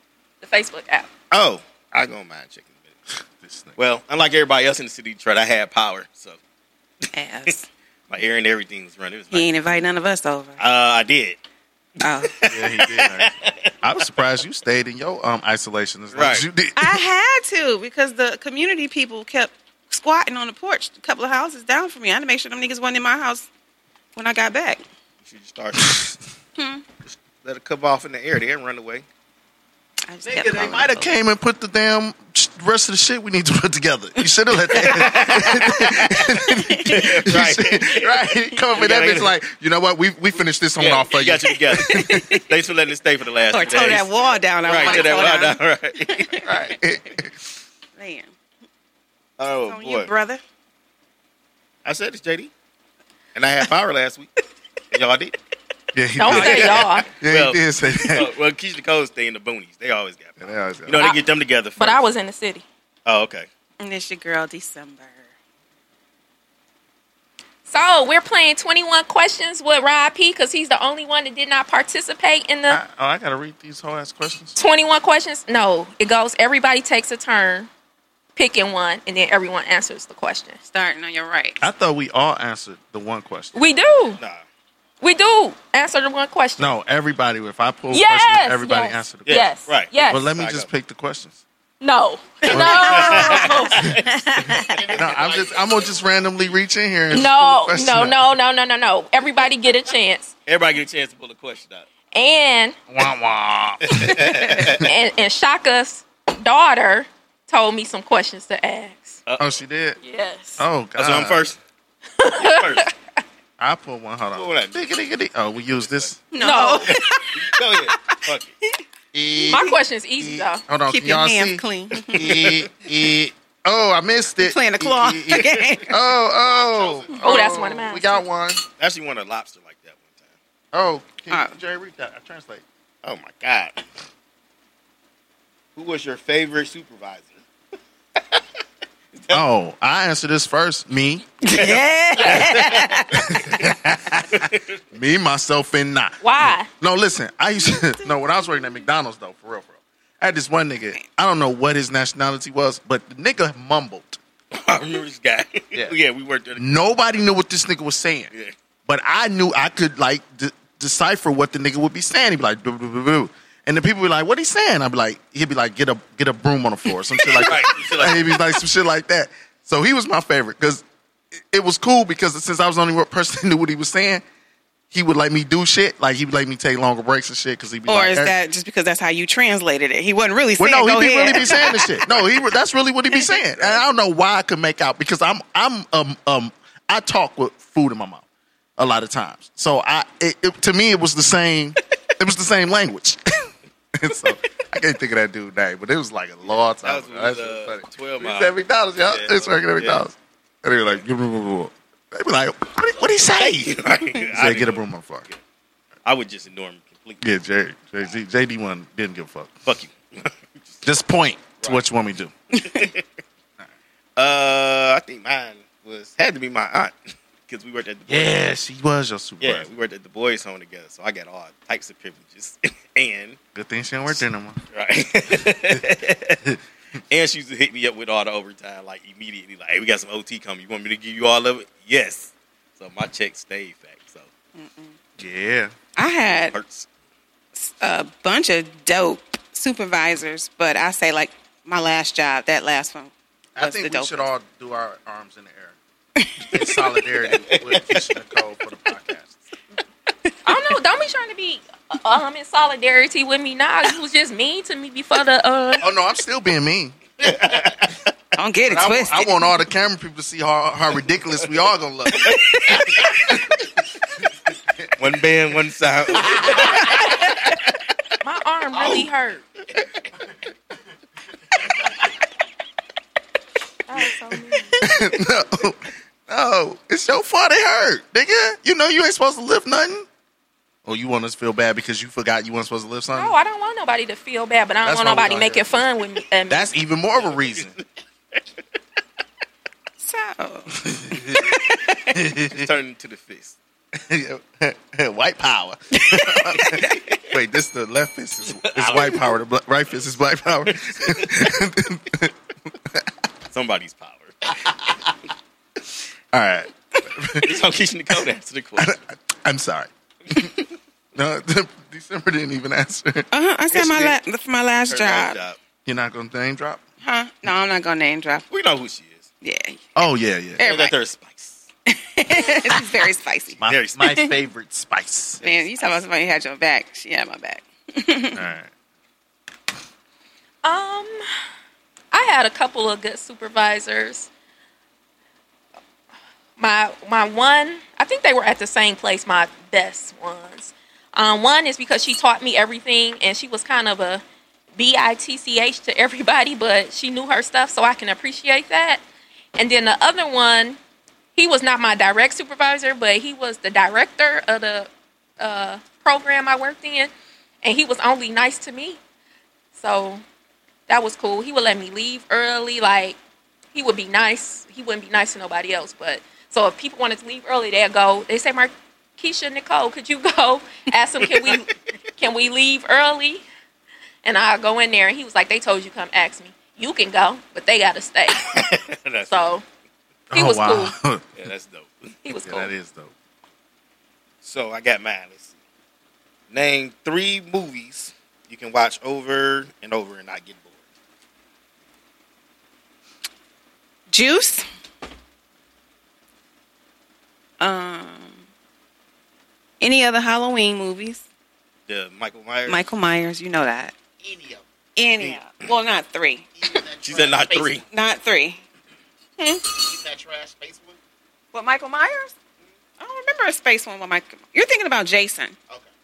the Facebook app. Oh, I don't mind checking. in a minute. This thing. Well, unlike everybody else in the city of Detroit, I had power, so Ass. my air and everything was running. It was He nice. ain't invite none of us over. uh, I did. Oh. Yeah, he did. actually. I was surprised you stayed in your um, isolation as long Right. as you did. I had to because the community people kept squatting on the porch a couple of houses down from me. I had to make sure them niggas wasn't in my house when I got back. You should just start. just Hmm. let it come off in the air. They didn't run away. I just kept Nigga, they calling might have them. came and put the damn sh- rest of the shit we need to put together. You should have let that. You Right. should- right. Come You with that gotta get bitch it. like, you know what? We we finished this one Yeah, off for you. got you together. Thanks for letting it stay for the last. Or two tore days. that wall down. I Right, wanted tore to that throw wall down. down. Right. Man, Oh on boy, you, brother. I said this, JD, and I had power last week. And y'all did. Yeah, he Don't did. say y'all. Yeah, Well, he did say Oh, that. well, Keisha Nicole stay in the boonies. They always got. Power. Yeah, that was- You know they get them together. First. But I was in the city. Oh, okay. And it's your girl, December. So we're playing 21 questions with Rod P because he's the only one that did not participate in the I, oh, I gotta read these whole ass questions. 21 questions? No, it goes everybody takes a turn picking one, and then everyone answers the question. Starting on your right. I thought we all answered the one question. We do. Nah. We do answer the one question. No, everybody. If I pull a Yes. question, everybody yes, answered the question. Yes. right. Yes. But let me I just got pick the questions. no. No. No, I'm just I'm gonna just randomly reach in here. And just pull No, a question no, out. no, no, no, no, no. Everybody get a chance. Everybody get a chance to pull a question out. And Wah, wah. and, and Shaka's daughter told me some questions to ask. Oh, she did. Yes. Oh God. So Uh, I'm first. You first. I put one. Hold on. What would I do? Diggity-diggity. Oh, we use this. Oh. No. Go ahead. Fuck it. My question is easy though. Hold on. Keep can y'all your hands see? clean. Eh, eh. Oh, I missed it. Playing the claw Eh, eh, eh. game. Oh, oh. Oh, that's one of mine. We got one. I actually wanted a lobster like that one time. Oh, can All right. Jerry read that? I translate. Oh my god. Who was your favorite supervisor? Oh, I answer this first. Me, me, myself, and not. Why? No, listen. I used to, no when I was working at McDonald's though, for real, for real. I had this one nigga. I don't know what his nationality was, but the nigga mumbled. I remember this guy. Yeah. Yeah, we worked at Nobody knew what this nigga was saying. Yeah. But I knew I could like de- decipher what the nigga would be saying. He'd be like, boo, boo, boo, boo. and the people be like, "What he saying?" I'd be like, "He'd be like, get a get a broom on the floor, or some shit like Right, that." shit like And he'd be like some shit like that. So he was my favorite because it was cool because since I was the only one person that knew what he was saying, he would let me do shit. Like he would let me take longer breaks and shit because he'd be Or like, is "Hey." that just because that's how you translated it? He wasn't really Well, saying no, go he be ahead. really be saying this shit. No, he re- that's really what he be saying. And I don't know why I could make out because I'm I'm um um I talk with food in my mouth a lot of times. So I it, it, to me it was the same it was the same language. And so I can't think of that dude name, but it was like a long time. That ago. was, That shit uh, was funny. 12 He was mile. at McDonald's, y'all. Yeah. It's working at McDonald's. And they were like, they be like, what did, what he say? He I, said, didn't- get a broom on the floor. I would just ignore him completely. Yeah, J, J, J, JD one didn't give a fuck. Fuck you. Just point to what you want me to do. Uh, I think mine was had to be my aunt because we worked at the boys. Yeah, she was your supervisor. yeah we worked at the boys' home together, so I got all types of privileges and Good thing she don't work there no more. Right. and she used to hit me up with all the overtime, like immediately, like, hey, we got some OT coming. You want me to give you all of it? Yes. So my check stayed fat, so Yeah. I it had hurts. a bunch of dope supervisors, but I say like my last job, that last one. I was the think we dopest. should all do our arms in the air in solidarity with Keisha Nicole for the podcast. I don't know. Don't be trying to be um in solidarity with me now. You was just mean to me before the uh Oh no, I'm still being mean. Don't get it I, want- twisted. I want all the camera people to see how, how ridiculous we all gonna look. One band, one sound. my arm really hurt. That was so mean. no, no, it's your fault. It hurt, nigga. You know you ain't supposed to lift nothing. Oh, you want us to feel bad because you forgot you weren't supposed to lift something? No, Oh, I don't want nobody to feel bad, but I don't That's want why we nobody out making here. fun with me. And That's even more of a reason. so uh-huh, Turn into the fist. white power. Wait, this the left fist is, is white power. The bla- right fist is black power. Somebody's power. All right, It's on Keisha Nicole to answer the question. I'm sorry. no, December didn't even answer. uh-huh, I said Yes, my you la- for my last Her job. last job. You're not gonna name drop? Huh? No, I'm not gonna name drop. We know who she is. Yeah, Oh yeah, yeah. Everybody. Everybody. That there's spice. it's very spicy. My, Very my favorite spice. Man, you talking about somebody who had your back? She had my back. All right. Um, I had a couple of good supervisors. My my one, I think they were at the same place. My best ones. Um, one is because she taught me everything, and she was kind of a B I T C H to everybody, but she knew her stuff, so I can appreciate that. And then the other one, he was not my direct supervisor, but he was the director of the uh, program I worked in, and he was only nice to me. So that was cool. He would let me leave early. Like he would be nice. He wouldn't be nice to nobody else. But so if people wanted to leave early, they'd go. They say, "Mark, Keisha, Nicole, could you go ask them? Can we can we leave early?" And I go in there, and he was like, "They told you come ask me." you can go, but they gotta stay. that's, So he oh was wow, cool. yeah, that's dope. He was yeah, cool. that is dope. So I got mine. Let's see. Name three movies you can watch over and over and not get bored. Juice. Um, any other Halloween movies? The Michael Myers. Michael Myers, you know that. Any of them. Any? Well, not three. Even that She said trash not space- three. Not three. Hmm. Even that trash space one. Mm-hmm. What Michael Myers? I don't remember a space one with Michael. You're thinking about Jason. Okay.